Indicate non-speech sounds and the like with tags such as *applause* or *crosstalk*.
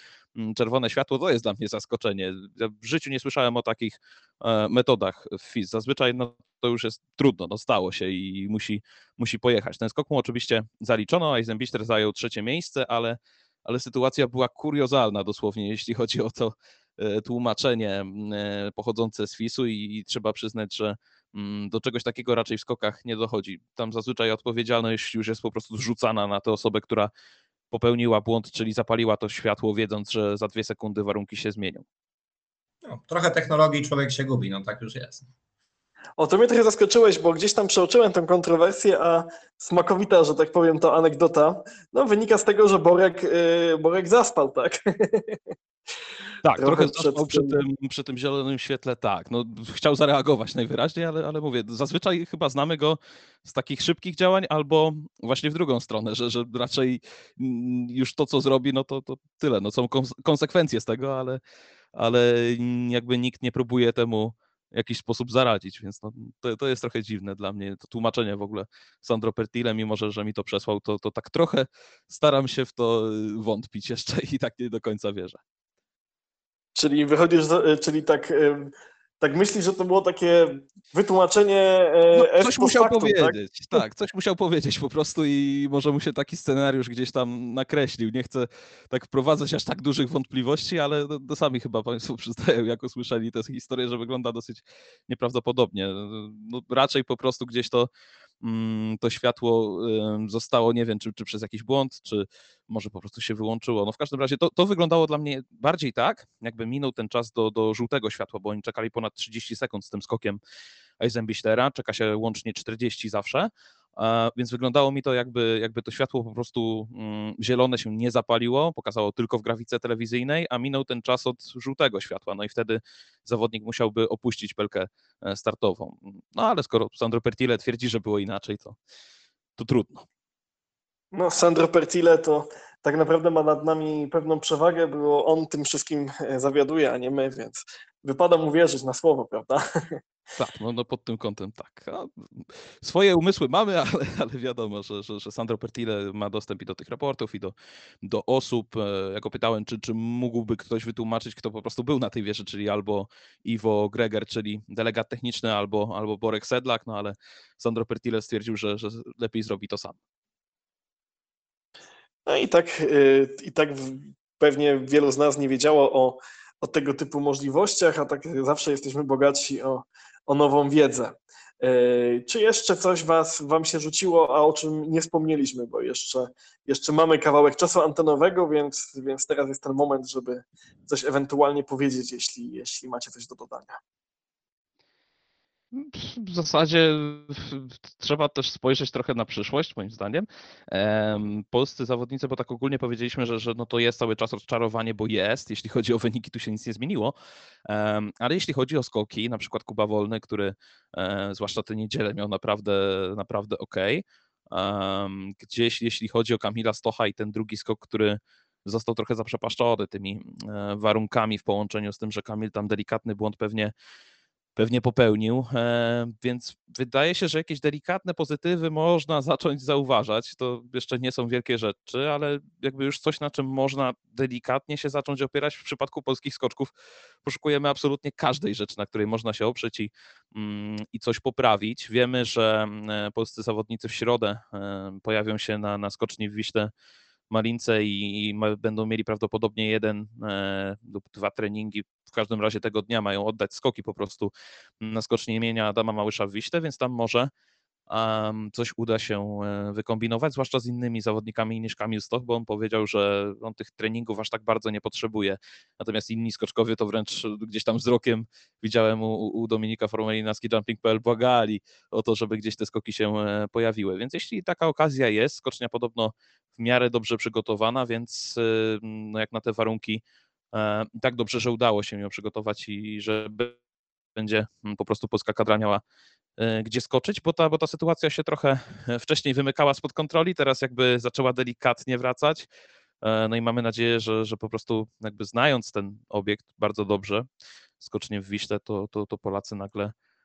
mm, czerwone światło, to jest dla mnie zaskoczenie. Ja w życiu nie słyszałem o takich e, metodach w FIS. Zazwyczaj no, to już jest trudno, no stało się i musi, musi pojechać. Ten skok mu oczywiście zaliczono, Eisenbichter zajął trzecie miejsce, ale, ale sytuacja była kuriozalna dosłownie, jeśli chodzi o to tłumaczenie pochodzące z FIS-u i, trzeba przyznać, że do czegoś takiego raczej w skokach nie dochodzi. Tam zazwyczaj odpowiedzialność już jest po prostu zrzucana na tę osobę, która popełniła błąd, czyli zapaliła to światło, wiedząc, że za dwie sekundy warunki się zmienią. No, trochę technologii człowiek się gubi, no tak już jest. O, to mnie trochę zaskoczyłeś, bo gdzieś tam przeoczyłem tę kontrowersję, a smakowita, że tak powiem, to anegdota, no wynika z tego, że Borek, yy, Borek zaspał, tak? *laughs* Tak, Trochę trochę przed zaspał przy tym- przy tym zielonym świetle, tak. No, chciał zareagować najwyraźniej, ale, ale mówię, zazwyczaj chyba znamy go z takich szybkich działań albo właśnie w drugą stronę, że, że raczej mm, już to, co zrobi, no to, to tyle. No, są kons- konsekwencje z tego, ale, ale jakby nikt nie próbuje temu jakiś sposób zaradzić, więc no, to, to jest trochę dziwne dla mnie. To tłumaczenie w ogóle Sandro Pertile, mimo że, że mi to przesłał, to, to tak trochę staram się w to y, wątpić jeszcze i tak nie do końca wierzę. Czyli wychodzisz, za- czyli tak, tak myślisz, że to było takie wytłumaczenie No, yy, ex coś musiał factum, tak? powiedzieć, tak? coś musiał powiedzieć po prostu i może mu się taki scenariusz gdzieś tam nakreślił. Nie chcę tak wprowadzać aż tak dużych wątpliwości, ale to, to sami chyba Państwo *laughs* przyznają, jak usłyszeli tę historię, że wygląda dosyć nieprawdopodobnie. No, raczej po prostu gdzieś to, to światło zostało, nie wiem, czy, czy przez jakiś błąd, czy może po prostu się wyłączyło. No w każdym razie to, to wyglądało dla mnie bardziej tak, jakby minął ten czas do, do żółtego światła, bo oni czekali ponad 30 sekund z tym skokiem Eisenbichlera, czeka się łącznie 40 zawsze, e, więc wyglądało mi to jakby, jakby to światło po prostu mm, zielone się nie zapaliło, pokazało tylko w grafice telewizyjnej, a minął ten czas od żółtego światła, no i wtedy zawodnik musiałby opuścić pelkę e, startową. No ale skoro Sandro Pertile twierdzi, że było inaczej, to, to trudno. No, Sandro Pertile to tak naprawdę ma nad nami pewną przewagę, bo on tym wszystkim e, zawiaduje, a nie my, więc wypada mu wierzyć na słowo, prawda? *laughs* Tak, no, no pod tym kątem tak. A swoje umysły mamy, *laughs* ale, ale wiadomo, że, że, że Sandro Pertile ma dostęp i do tych raportów, i do, do osób. E, Ja go pytałem, czy, czy mógłby ktoś wytłumaczyć, kto po prostu był na tej wieży, czyli albo Iwo Greger, czyli delegat techniczny, albo, albo Borek Sedlak, no ale Sandro Pertile stwierdził, że, że lepiej zrobi to sam. No i tak, y, i tak pewnie wielu z nas nie wiedziało o, o tego typu możliwościach, a tak zawsze jesteśmy bogatsi o, o nową wiedzę. Y, Czy jeszcze coś was, Wam się rzuciło, a o czym nie wspomnieliśmy, bo jeszcze, jeszcze mamy kawałek czasu antenowego, więc, więc teraz jest ten moment, żeby coś ewentualnie powiedzieć, jeśli, jeśli macie coś do dodania. W zasadzie trzeba też spojrzeć trochę na przyszłość, moim zdaniem. Em, Polscy zawodnicy, bo tak ogólnie powiedzieliśmy, że, że no to jest cały czas rozczarowanie, bo jest. Jeśli chodzi o wyniki, tu się nic nie zmieniło. Ale jeśli chodzi o skoki, na przykład Kuba Wolny, który e, zwłaszcza tę niedzielę miał naprawdę, naprawdę ok. Gdzieś jeśli chodzi o Kamila Stocha i ten drugi skok, który został trochę zaprzepaszczony tymi e, warunkami w połączeniu z tym, że Kamil tam delikatny błąd pewnie pewnie popełnił, e, więc wydaje się, że jakieś delikatne pozytywy można *laughs* zacząć zauważać. To jeszcze nie są wielkie rzeczy, ale jakby już coś, na czym można delikatnie się zacząć opierać. W przypadku polskich skoczków poszukujemy absolutnie każdej rzeczy, na której można się oprzeć i, mm, i coś poprawić. Wiemy, że e, polscy zawodnicy w środę e, pojawią się na, na skoczni w Wiśle Malince i, i ma, będą mieli prawdopodobnie jeden e, lub dwa treningi. W każdym razie tego dnia mają oddać skoki po prostu na skoczni imienia Adama Małysza w Wiśle, więc tam może coś uda się e, wykombinować, zwłaszcza z innymi zawodnikami niż Kamil Stoch, bo on powiedział, że on tych treningów aż tak bardzo nie potrzebuje. Natomiast inni skoczkowie to wręcz gdzieś tam wzrokiem widziałem u, u Dominika Formelina z Jumping.pl błagali o to, żeby gdzieś te skoki się e, pojawiły. Więc jeśli taka okazja jest, skocznia podobno w miarę dobrze przygotowana, więc y, no jak na te warunki e, tak dobrze, że udało się ją przygotować i że będzie mm, po prostu polska kadra miała gdzie skoczyć, bo ta, bo ta sytuacja się trochę e, wcześniej wymykała spod kontroli, teraz jakby zaczęła delikatnie wracać. E, No i mamy nadzieję, że, że po prostu jakby znając ten obiekt bardzo dobrze, skocznie w Wiśle, to, to, to Polacy nagle